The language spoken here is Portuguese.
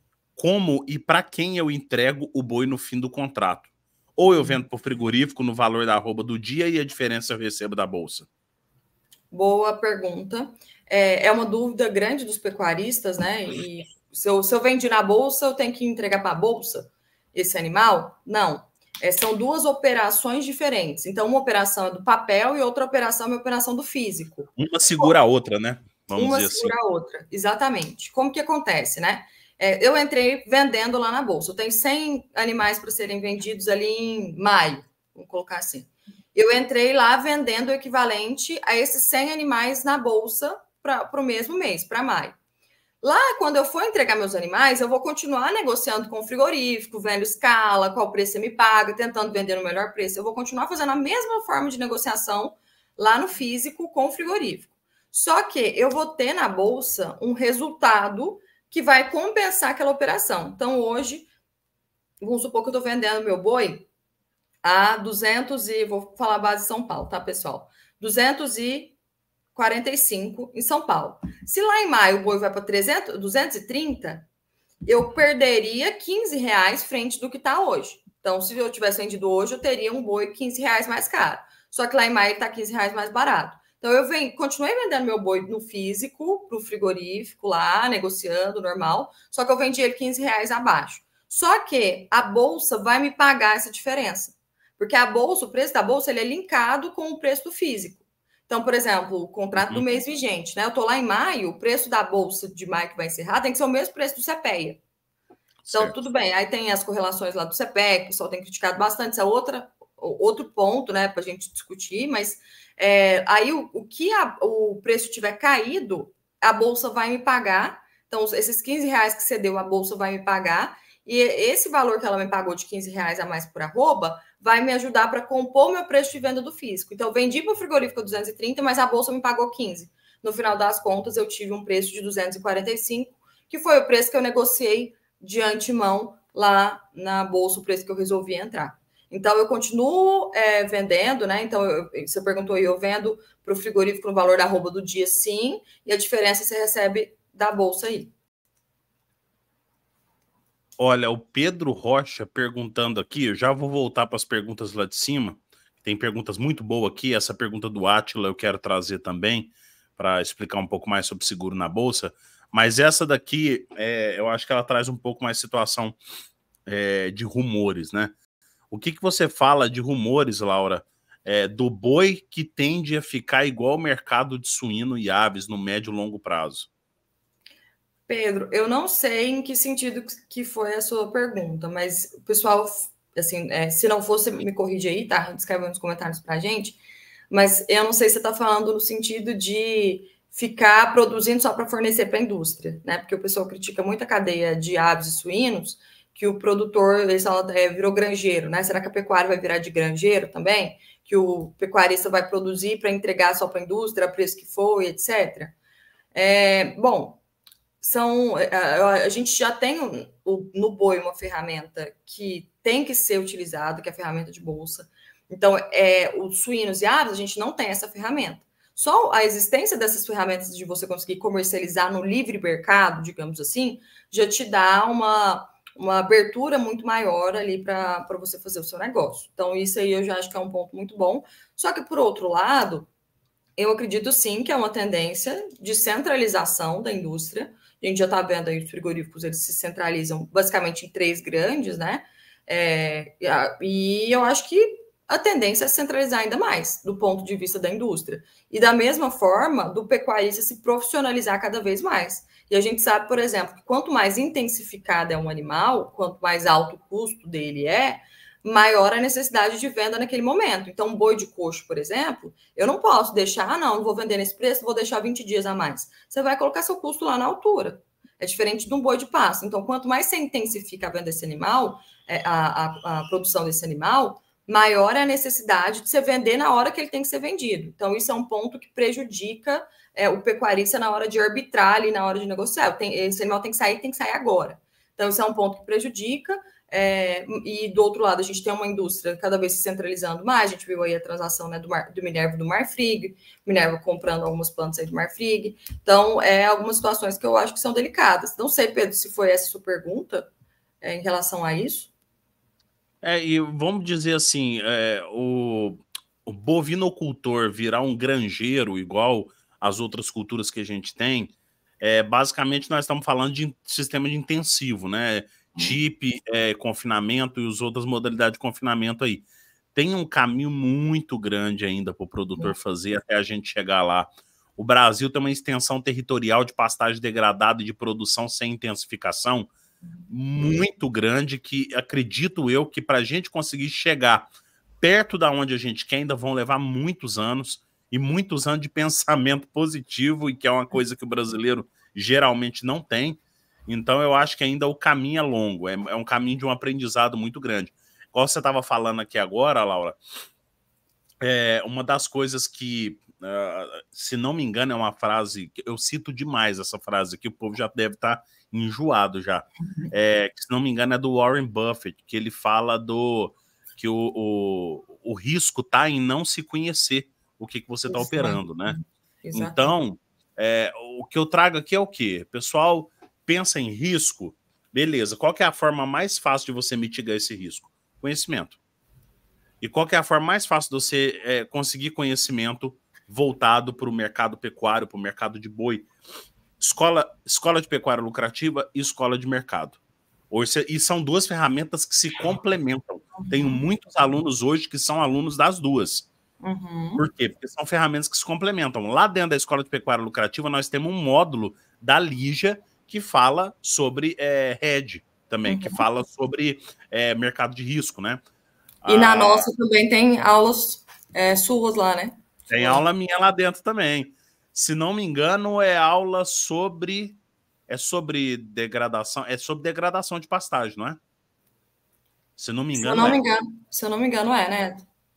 como e para quem eu entrego o boi no fim do contrato? Ou eu vendo por frigorífico no valor da arroba do dia e a diferença eu recebo da bolsa? Boa pergunta. É, é uma dúvida grande dos pecuaristas, né? E se eu, se eu vendi na bolsa, eu tenho que entregar para a bolsa esse animal? Não. É, são duas operações diferentes. Então, uma operação é do papel e outra operação é uma operação do físico. Uma segura a outra, né? Vamos uma segura assim. a outra, exatamente. Como que acontece, né? É, eu entrei vendendo lá na bolsa. Eu tenho 100 animais para serem vendidos ali em maio, vamos colocar assim. Eu entrei lá vendendo o equivalente a esses 100 animais na bolsa para o mesmo mês, para maio. Lá, quando eu for entregar meus animais, eu vou continuar negociando com o frigorífico, vendo escala, qual preço você me paga, tentando vender no melhor preço. Eu vou continuar fazendo a mesma forma de negociação lá no físico com o frigorífico. Só que eu vou ter na bolsa um resultado que vai compensar aquela operação. Então, hoje, vamos supor que eu estou vendendo meu boi a 200 e vou falar a base de São Paulo, tá, pessoal? 200 e 45 em São Paulo. Se lá em maio o boi vai para 230, eu perderia 15 reais frente do que está hoje. Então, se eu tivesse vendido hoje, eu teria um boi 15 reais mais caro. Só que lá em maio está 15 reais mais barato. Então, eu venho, continuei vendendo meu boi no físico, para o frigorífico lá, negociando, normal. Só que eu vendi ele 15 reais abaixo. Só que a bolsa vai me pagar essa diferença. Porque a bolsa, o preço da bolsa, ele é linkado com o preço do físico. Então, por exemplo, o contrato do uhum. mês vigente, né? Eu estou lá em maio, o preço da bolsa de maio que vai encerrar tem que ser o mesmo preço do CPEA. Então, certo. tudo bem. Aí tem as correlações lá do que o pessoal tem criticado bastante, isso é outra, outro ponto, né, para a gente discutir, mas é, aí o, o que a, o preço tiver caído, a bolsa vai me pagar. Então, esses 15 reais que você deu, a bolsa vai me pagar. E esse valor que ela me pagou de 15 reais a mais por arroba vai me ajudar para compor meu preço de venda do físico. Então, eu vendi para o frigorífico 230, mas a bolsa me pagou 15. No final das contas, eu tive um preço de 245, que foi o preço que eu negociei de antemão lá na bolsa, o preço que eu resolvi entrar. Então, eu continuo é, vendendo, né? Então, eu, você perguntou, eu vendo para o frigorífico no valor da arroba do dia, sim, e a diferença você recebe da bolsa aí. Olha, o Pedro Rocha perguntando aqui, eu já vou voltar para as perguntas lá de cima. Tem perguntas muito boas aqui. Essa pergunta do Atila eu quero trazer também para explicar um pouco mais sobre seguro na bolsa. Mas essa daqui, é, eu acho que ela traz um pouco mais situação é, de rumores, né? O que, que você fala de rumores, Laura, é, do boi que tende a ficar igual ao mercado de suíno e aves no médio e longo prazo? Pedro, eu não sei em que sentido que foi a sua pergunta, mas o pessoal, assim, é, se não fosse, me corrige aí, tá? Escreve nos comentários para a gente. Mas eu não sei se você está falando no sentido de ficar produzindo só para fornecer para a indústria, né? Porque o pessoal critica muito a cadeia de aves e suínos, que o produtor falam, é, virou granjeiro, né? Será que a pecuária vai virar de granjeiro também? Que o pecuarista vai produzir para entregar só para a indústria, preço que for, etc. É, bom, são é, a, a gente já tem no boi uma ferramenta que tem que ser utilizada, que é a ferramenta de bolsa. Então, é, os suínos e aves, a gente não tem essa ferramenta. Só a existência dessas ferramentas de você conseguir comercializar no livre mercado, digamos assim, já te dá uma, uma abertura muito maior ali para você fazer o seu negócio. Então, isso aí eu já acho que é um ponto muito bom. Só que, por outro lado, eu acredito sim que é uma tendência de centralização da indústria. A gente já está vendo aí os frigoríficos, eles se centralizam basicamente em três grandes, né? É, e eu acho que a tendência é centralizar ainda mais, do ponto de vista da indústria. E da mesma forma, do pecuarista se profissionalizar cada vez mais. E a gente sabe, por exemplo, que quanto mais intensificado é um animal, quanto mais alto o custo dele é, maior a necessidade de venda naquele momento. Então, um boi de coxo, por exemplo, eu não posso deixar, ah, não, não vou vender nesse preço, vou deixar 20 dias a mais. Você vai colocar seu custo lá na altura. É diferente de um boi de pasto. Então, quanto mais você intensifica a venda desse animal, é, a, a, a produção desse animal, maior é a necessidade de você vender na hora que ele tem que ser vendido. Então, isso é um ponto que prejudica é, o pecuarista na hora de arbitrar ali, na hora de negociar. Tem, esse animal tem que sair, tem que sair agora. Então, isso é um ponto que prejudica. É, e do outro lado, a gente tem uma indústria cada vez se centralizando mais. A gente viu aí a transação né, do, Mar, do Minerva do Marfrig, Minerva comprando algumas plantas aí do Marfrig. Então, é algumas situações que eu acho que são delicadas. Não sei, Pedro, se foi essa sua pergunta é, em relação a isso. É, e vamos dizer assim, é, o, o bovinocultor virar um granjeiro igual as outras culturas que a gente tem, é, basicamente nós estamos falando de sistema de intensivo, né? chip, é, confinamento e as outras modalidades de confinamento aí. Tem um caminho muito grande ainda para o produtor fazer até a gente chegar lá. O Brasil tem uma extensão territorial de pastagem degradada e de produção sem intensificação muito grande que acredito eu que para a gente conseguir chegar perto da onde a gente quer ainda vão levar muitos anos e muitos anos de pensamento positivo e que é uma coisa que o brasileiro geralmente não tem. Então, eu acho que ainda o caminho é longo, é, é um caminho de um aprendizado muito grande. Como você estava falando aqui agora, Laura, é uma das coisas que, uh, se não me engano, é uma frase que eu cito demais essa frase aqui, o povo já deve estar tá enjoado já. É, que, se não me engano, é do Warren Buffett, que ele fala do que o, o, o risco está em não se conhecer o que, que você está operando, né? Exatamente. Então, é, o que eu trago aqui é o quê? Pessoal pensa em risco, beleza, qual é a forma mais fácil de você mitigar esse risco? Conhecimento. E qual é a forma mais fácil de você é, conseguir conhecimento voltado para o mercado pecuário, para o mercado de boi? Escola, escola de pecuária lucrativa e escola de mercado. E são duas ferramentas que se complementam. Tenho muitos alunos hoje que são alunos das duas. Uhum. Por quê? Porque são ferramentas que se complementam. Lá dentro da escola de pecuária lucrativa, nós temos um módulo da Lígia que fala sobre é, hedge também, uhum. que fala sobre é, mercado de risco, né? E na ah, nossa também tem aulas é, suas lá, né? Tem aula minha lá dentro também. Se não me engano, é aula sobre. É sobre degradação. É sobre degradação de pastagem, não é? Se não me engano. Se eu não, é. me, engano, se eu não me engano, é, né?